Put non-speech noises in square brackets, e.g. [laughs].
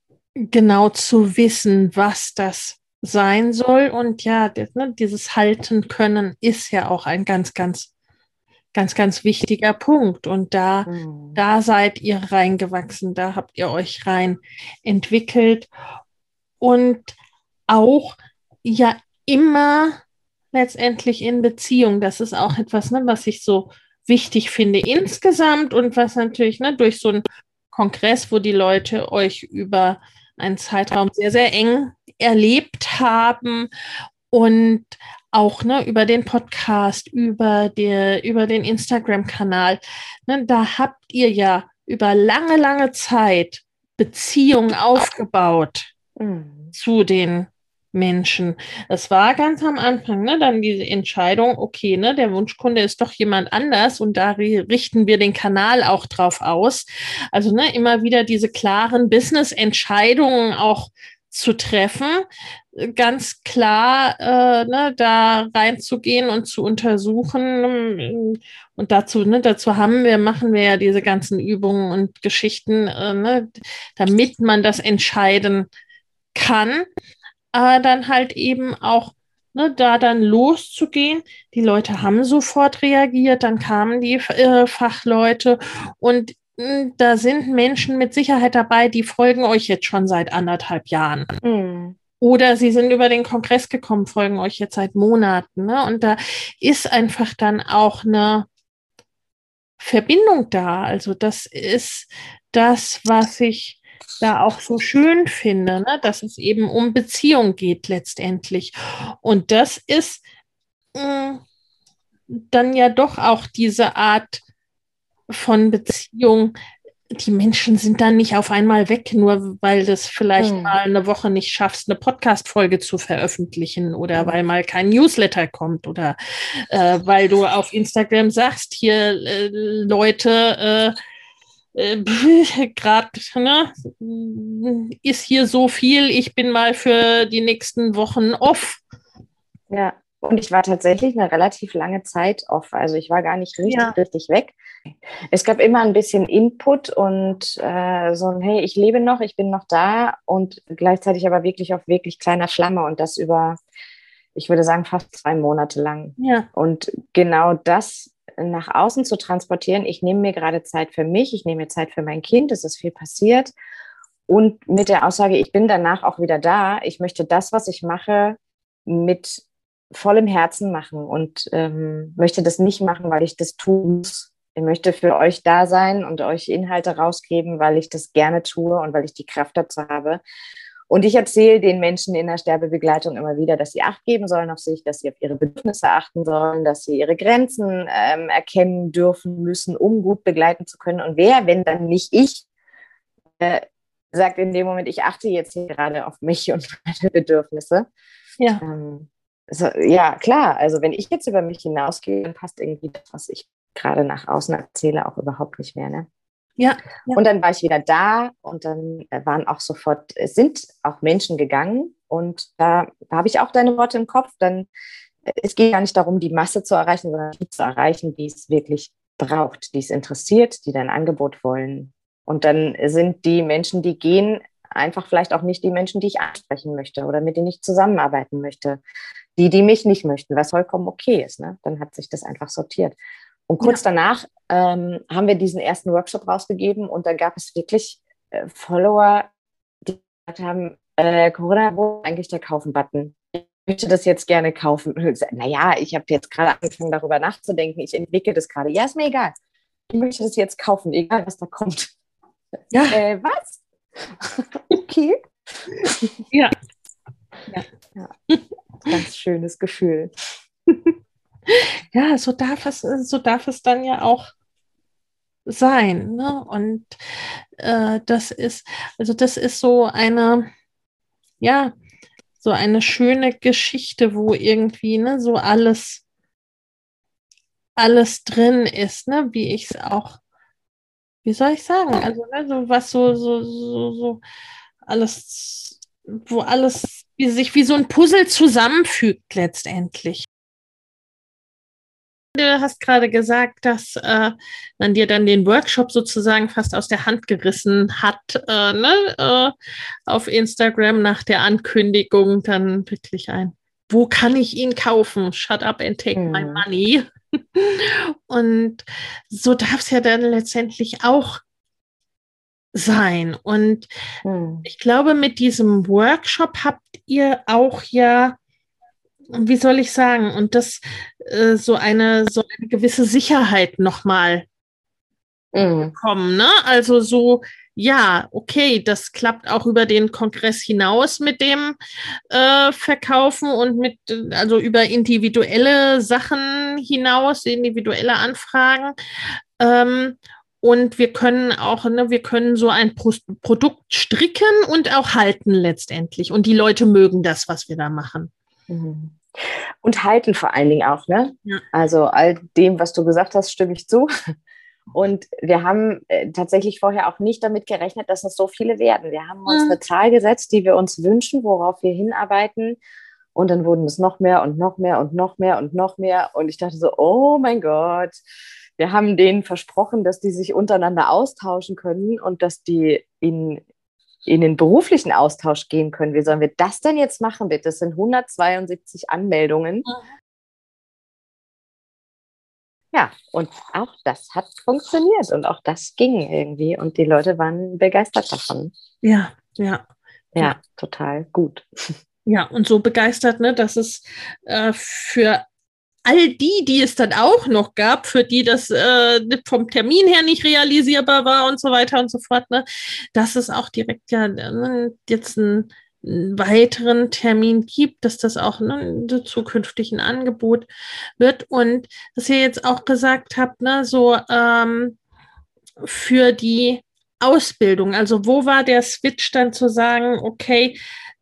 genau zu wissen, was das sein soll. Und ja, ne, dieses Halten können ist ja auch ein ganz, ganz, ganz, ganz wichtiger Punkt. Und da, mhm. da seid ihr reingewachsen, da habt ihr euch rein entwickelt und auch ja immer letztendlich in Beziehung. Das ist auch etwas, ne, was ich so wichtig finde insgesamt und was natürlich ne, durch so einen Kongress, wo die Leute euch über einen Zeitraum sehr, sehr eng erlebt haben und auch ne, über den Podcast, über, der, über den Instagram-Kanal. Ne, da habt ihr ja über lange, lange Zeit Beziehungen aufgebaut mhm. zu den Menschen. Es war ganz am Anfang, ne, dann diese Entscheidung, okay, ne, der Wunschkunde ist doch jemand anders und da richten wir den Kanal auch drauf aus. Also ne, immer wieder diese klaren Business-Entscheidungen auch zu treffen, ganz klar äh, ne, da reinzugehen und zu untersuchen. Und dazu, ne, dazu haben wir, machen wir ja diese ganzen Übungen und Geschichten, äh, ne, damit man das entscheiden kann aber dann halt eben auch ne, da dann loszugehen. Die Leute haben sofort reagiert, dann kamen die äh, Fachleute und mh, hm, da sind Menschen mit Sicherheit dabei, die folgen euch jetzt schon seit anderthalb Jahren. Mhm. Oder sie sind über den Kongress gekommen, folgen euch jetzt seit Monaten. Ne? Und da ist einfach dann auch eine Verbindung da. Also das ist das, was ich da auch so schön finde, ne? dass es eben um Beziehung geht letztendlich. Und das ist mh, mm, dann ja doch auch diese Art von Beziehung. Die Menschen sind dann nicht auf einmal weg, nur weil du es vielleicht hm. mal eine Woche nicht schaffst, eine Podcast-Folge zu veröffentlichen oder hm. weil mal kein Newsletter kommt oder äh, weil du auf Instagram sagst, hier äh, Leute, äh, äh, [laughs] gerade ne, ist hier so viel, ich bin mal für die nächsten Wochen off. Ja, und ich war tatsächlich eine relativ lange Zeit off. Also ich war gar nicht richtig, ja. richtig weg. Es gab immer ein bisschen Input und äh, so ein, hey, ich lebe noch, ich bin noch da und gleichzeitig aber wirklich auf wirklich kleiner Flamme und das über, ich würde sagen, fast zwei Monate lang. Ja. Und genau das nach außen zu transportieren, ich nehme mir gerade Zeit für mich, ich nehme mir Zeit für mein Kind, es ist viel passiert. Und mit der Aussage, ich bin danach auch wieder da, ich möchte das, was ich mache, mit vollem Herzen machen und ähm, möchte das nicht machen, weil ich das tun muss. Ich möchte für euch da sein und euch Inhalte rausgeben, weil ich das gerne tue und weil ich die Kraft dazu habe. Und ich erzähle den Menschen in der Sterbebegleitung immer wieder, dass sie Acht geben sollen auf sich, dass sie auf ihre Bedürfnisse achten sollen, dass sie ihre Grenzen ähm, erkennen dürfen müssen, um gut begleiten zu können. Und wer, wenn dann nicht ich, äh, sagt in dem Moment, ich achte jetzt hier gerade auf mich und [laughs] meine Bedürfnisse. Ja. Ähm, so, ja, klar. Also wenn ich jetzt über mich hinausgehe, dann passt irgendwie das, was ich gerade nach außen erzähle, auch überhaupt nicht mehr. Ne? Ja, ja. Und dann war ich wieder da und dann äh, waren auch sofort, es sind auch Menschen gegangen und da, da habe ich auch deine Worte im Kopf. Dann, äh, es geht gar nicht darum, die Masse zu erreichen, sondern die zu erreichen, die es wirklich braucht, die es interessiert, die dein Angebot wollen. Und dann sind die Menschen, die gehen, einfach vielleicht auch nicht die Menschen, die ich ansprechen möchte oder mit denen ich zusammenarbeiten möchte die, die mich nicht möchten, was vollkommen okay ist. Ne? Dann hat sich das einfach sortiert. Und kurz ja. danach ähm, haben wir diesen ersten Workshop rausgegeben und da gab es wirklich äh, Follower, die gesagt haben, äh, Corona, wo ist eigentlich der Kaufen-Button? Ich möchte das jetzt gerne kaufen. Naja, ich habe jetzt gerade angefangen, darüber nachzudenken. Ich entwickle das gerade. Ja, ist mir egal. Ich möchte das jetzt kaufen, egal was da kommt. Ja. Äh, was? okay. Ja. ja. ja ganz schönes Gefühl. Ja, so darf es, so darf es dann ja auch sein. Ne? Und äh, das ist, also das ist so eine, ja, so eine schöne Geschichte, wo irgendwie ne, so alles, alles drin ist, ne? wie ich es auch, wie soll ich sagen, also ne, so was so, so, so, so alles, wo alles wie sich wie so ein Puzzle zusammenfügt letztendlich. Du hast gerade gesagt, dass äh, man dir dann den Workshop sozusagen fast aus der Hand gerissen hat, äh, ne? äh, auf Instagram nach der Ankündigung dann wirklich ein. Wo kann ich ihn kaufen? Shut up and take mhm. my money. [laughs] Und so darf es ja dann letztendlich auch sein. Und hm. ich glaube, mit diesem Workshop habt ihr auch ja, wie soll ich sagen, und das äh, so eine so eine gewisse Sicherheit nochmal mhm. bekommen. Ne? Also so, ja, okay, das klappt auch über den Kongress hinaus mit dem äh, Verkaufen und mit, also über individuelle Sachen hinaus, individuelle Anfragen. Ähm, und wir können auch, ne, wir können so ein Pro Produkt stricken und auch halten letztendlich. Und die Leute mögen das, was wir da machen. Mhm. Und halten vor allen Dingen auch, ne? Ja. Also all dem, was du gesagt hast, stimme ich zu. Und wir haben äh, tatsächlich vorher auch nicht damit gerechnet, dass es so viele werden. Wir haben uns eine Zahl gesetzt, die wir uns wünschen, worauf wir hinarbeiten. Und dann wurden es noch mehr und noch mehr und noch mehr und noch mehr. Und ich dachte so, oh mein Gott, wir haben denen versprochen, dass die sich untereinander austauschen können und dass die in, in den beruflichen Austausch gehen können. Wie sollen wir das denn jetzt machen, bitte? Das sind 172 Anmeldungen. Ja, und auch das hat funktioniert und auch das ging irgendwie und die Leute waren begeistert davon. Ja, ja. Ja, total gut. [laughs] Ja, und so begeistert, ne, dass es äh, für all die, die es dann auch noch gab, für die das äh, vom Termin her nicht realisierbar war und so weiter und so fort, ne, dass es auch direkt ja ne, jetzt einen, weiteren Termin gibt, dass das auch ne, zukünftig ein Angebot wird. Und dass ihr jetzt auch gesagt habt, ne, so ähm, für die Ausbildung, also wo war der Switch dann zu sagen, okay,